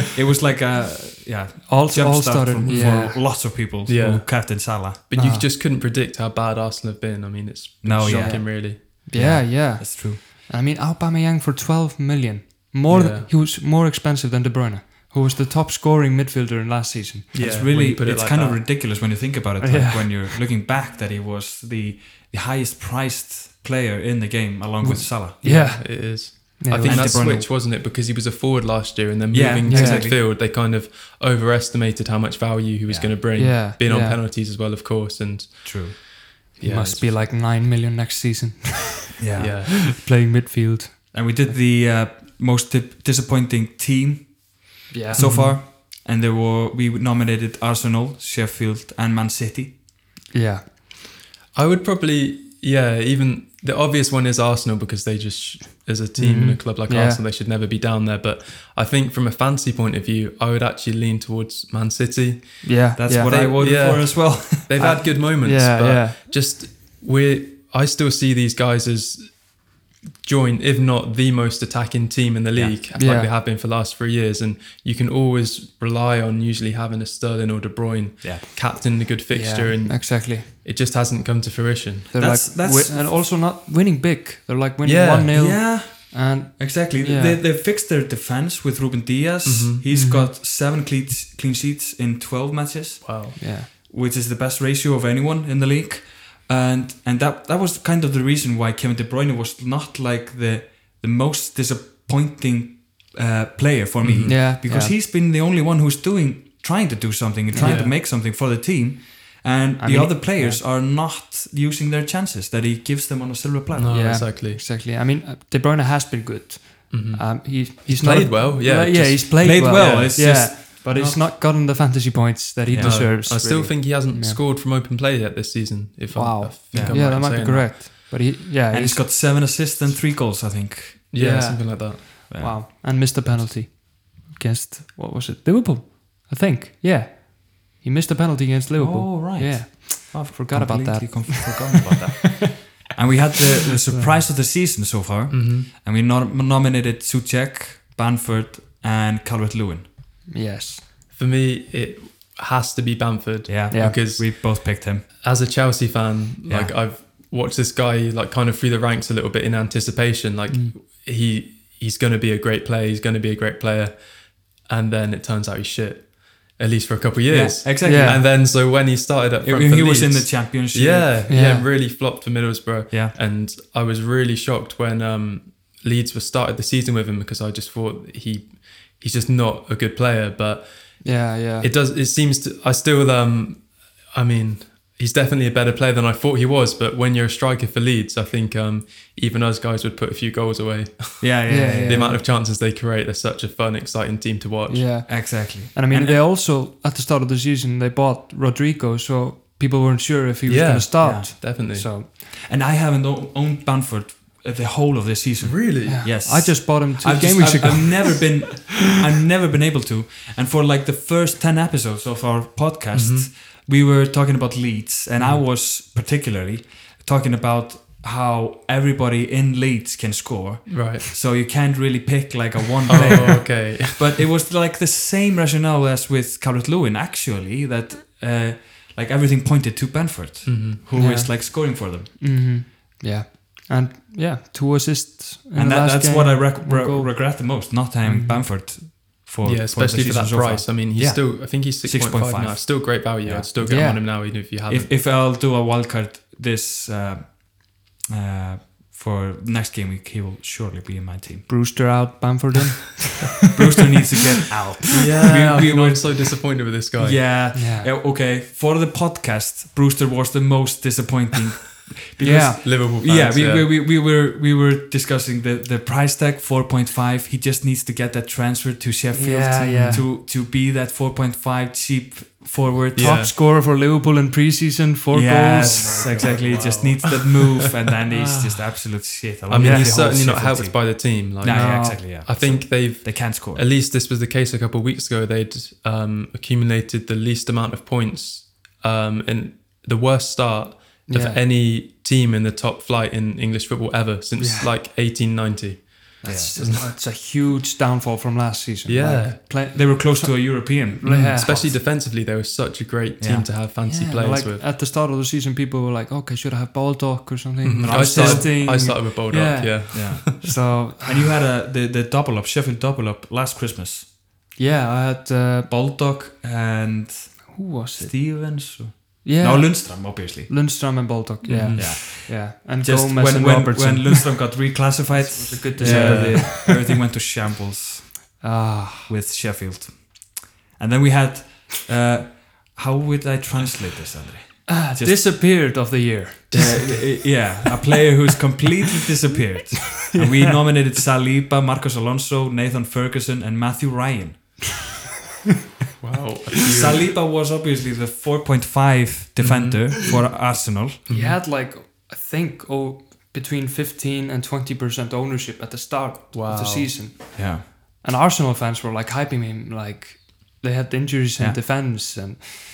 It was like a yeah, All, jump all start started. from, yeah. for lots of people Yeah. who captained Salah. But you Ah. just couldn't predict how bad Arsenal have been. I mean, it's been No, yeah. shocking, really. yeah, yeah. That's true. I mean, Aubameyang for 12 million. More, Yeah. he was more expensive than De Bruyne, who was the top scoring midfielder in last season. Yeah, it's when really you put it it's like kind of that. ridiculous when you think about it. Like Yeah. when you're looking back, that he was the the highest priced player in the game along with Salah. Yeah, It is. Yeah, I think and that De Bruyne- switch wasn't it because he was a forward last year, and then Yeah, moving to exactly. midfield, they kind of overestimated how much value he was Yeah. going to bring. Yeah, being on yeah. penalties as well, of course, and True. he yeah, must it's- be like 9 million next season Yeah. yeah, playing midfield. And we did the uh, most di- disappointing team Yeah. so far, and there were we nominated Arsenal, Sheffield, and Man City. yeah. I would probably yeah. Even the obvious one is Arsenal because they just sh- as a team and a club like Mm-hmm. Yeah. Arsenal they should never be down there. But I think from a fancy point of view, I would actually lean towards Man City. Yeah. That's yeah. what They- I voted yeah. for as well. They've had good moments, yeah, but yeah. just we're I still see these guys as joint, if not the most attacking team in the Yeah. league, like Yeah. they have been for the last three years. And you can always rely on usually having a Sterling or De Bruyne Yeah. captain the good fixture, Yeah, and exactly. it just hasn't come to fruition. They're That's- like that's- wi- and also not winning big. They're like winning Yeah. 1 0. yeah. And Exactly. Yeah. They, they fixed their defense with Ruben Diaz. He's got seven clean, clean sheets in 12 matches, Wow. yeah. which is the best ratio of anyone in the league. And and that that was kind of the reason why Kevin De Bruyne was not like the the most disappointing uh, player for me. Mm-hmm. Yeah, Because yeah. he's been the only one who's doing trying to do something and trying to Yeah. make something for the team. And I the mean, other players are not using their chances that he gives them on a silver platter. No, Yeah. exactly. Exactly. I mean, uh, De Bruyne has been good. Um, he, he's not Uh, Played a- well, yeah, Yeah, just- he's played, Played well. well, Yeah, it's yeah, just but he's not- not gotten the fantasy points that he Yeah. No, No, deserves. I still really. think he hasn't Yeah. scored from open play yet this season. If Wow. I'm, I think Yeah. I'm yeah, right that in might be saying correct. But he, yeah, And he's, he's got seven assists and three goals, I think. Yeah, Yeah. something like that. wow, and missed a penalty against what was it? Liverpool, I think. Yeah, he missed a penalty against Liverpool. Oh, right. Yeah, I forgot about that. forgotten about that. And we had the, the surprise of the season so far, Mm-hmm. and we nom- nominated Suchek, Banford, and Calvert Lewin. yes, For me, it has to be Bamford. Yeah, Yeah. Because we both picked him. as a Chelsea fan, Yeah. like I've watched this guy like kind of through the ranks a little bit in anticipation. Like he he's going to be a great player. He's going to be a great player, and then it turns out he's shit, at least for a couple of years. Yeah, exactly. Yeah. And then so when he started at He- front He, for was in Leeds- the championship. yeah, yeah, Yeah. really flopped for Middlesbrough. Yeah. and I was really shocked when um, Leeds were started the season with him because I just thought he he's just not a good player, but yeah, yeah. it does it seems to i still um i mean he's definitely a better player than i thought he was but when you're a striker for leeds i think um even us guys would put a few goals away yeah, yeah, Yeah, yeah, yeah. the amount of chances they create they're such a fun exciting team to watch yeah, exactly. and I mean And- they also at the start of the season they bought Rodrigo, so people weren't sure if he was Yeah, going to start. definitely So And I haven't o- owned Banford uh, the whole of this season. really Yes, I just bought him 2 I've, game just- weeks I've- ago. I've never been I've never been able to. And for like the first 10 episodes of our podcast, Mm-hmm. we were talking about Leeds and I was particularly talking about how everybody in Leeds can score. right So you can't really pick like a one player. oh okay But it was like the same rationale as with Calvert Lewin actually that uh, like everything pointed to Benford, Mm. who Mm-hmm. is Yeah. like scoring for them. hmm Yeah, and yeah, two assists. in and the that, last that's game. what I rec- one re- goal. regret the most, not having Bamford for Mm-hmm. yeah, especially the for that season so far. price. I mean, he's Yeah. still. I think he's six point 6.5. five now. Still great value. Yeah. I'd still get him Yeah. on him now, even if you haven't. if, if I'll do a wild card this uh, uh, for next game week, he will surely be in my team. Brewster out, Bamford in. Brewster needs to get out. yeah, we we, were so disappointed with this guy. Yeah. Yeah. yeah. Okay. For the podcast, Brewster was the most disappointing. yeah, Liverpool. Fans, yeah, we, We, we, we were we were discussing the, the price tag 4.5. He just needs to get that transfer to Sheffield Yeah, to, yeah. to to be that 4.5 cheap forward. Yeah. top scorer for Liverpool in preseason, four goals. yes, exactly. He just needs that move, and then he's just absolute shit. I mean, Yeah. he's certainly not helped helping. by the team. No, Like, yeah, No. exactly. Yeah, I think they've they can score. At least this was the case a couple of weeks ago. They'd um, accumulated the least amount of points um, in the worst start Yeah. of any team in the top flight in English football ever since Yeah. like 1890. That's, that's a huge downfall from last season. Yeah. Like, play, They were close to a European, Yeah. Especially defensively, they were such a great team Mm. Yeah. to have fancy Yeah, players like with. at the start of the season, people were like, "Okay, should I have Baldock or something?" Mm-hmm. Mhm. But I, started, testing. I started with Baldock, Yeah. yeah. Yeah, So and you had a the, the double up Sheffield double up last Christmas. yeah, I had uh, Baldock and who was it? Stevens. or- Yeah, No, Lundstrom, obviously. Lundstrom and Baldock. Yeah, Mhm. Yeah. yeah, and Just Gomez when and when, Robertson. when Lundstrom got reclassified, It was a good yeah, decision. the- everything went to shambles Ah, with Sheffield. And then we had, uh, how would I translate this, Andre? ah, Just- disappeared of the year. Uh, yeah, a player who's completely disappeared. And we nominated Saliba, Marcos Alonso, Nathan Ferguson, and Matthew Ryan. Wow. Saliba was obviously the 4.5 defender for Arsenal. He had like I think oh between fifteen and twenty percent ownership at the start Wow. of the season, Yeah. and Arsenal fans were like hyping him like they had injuries in Yeah. defense and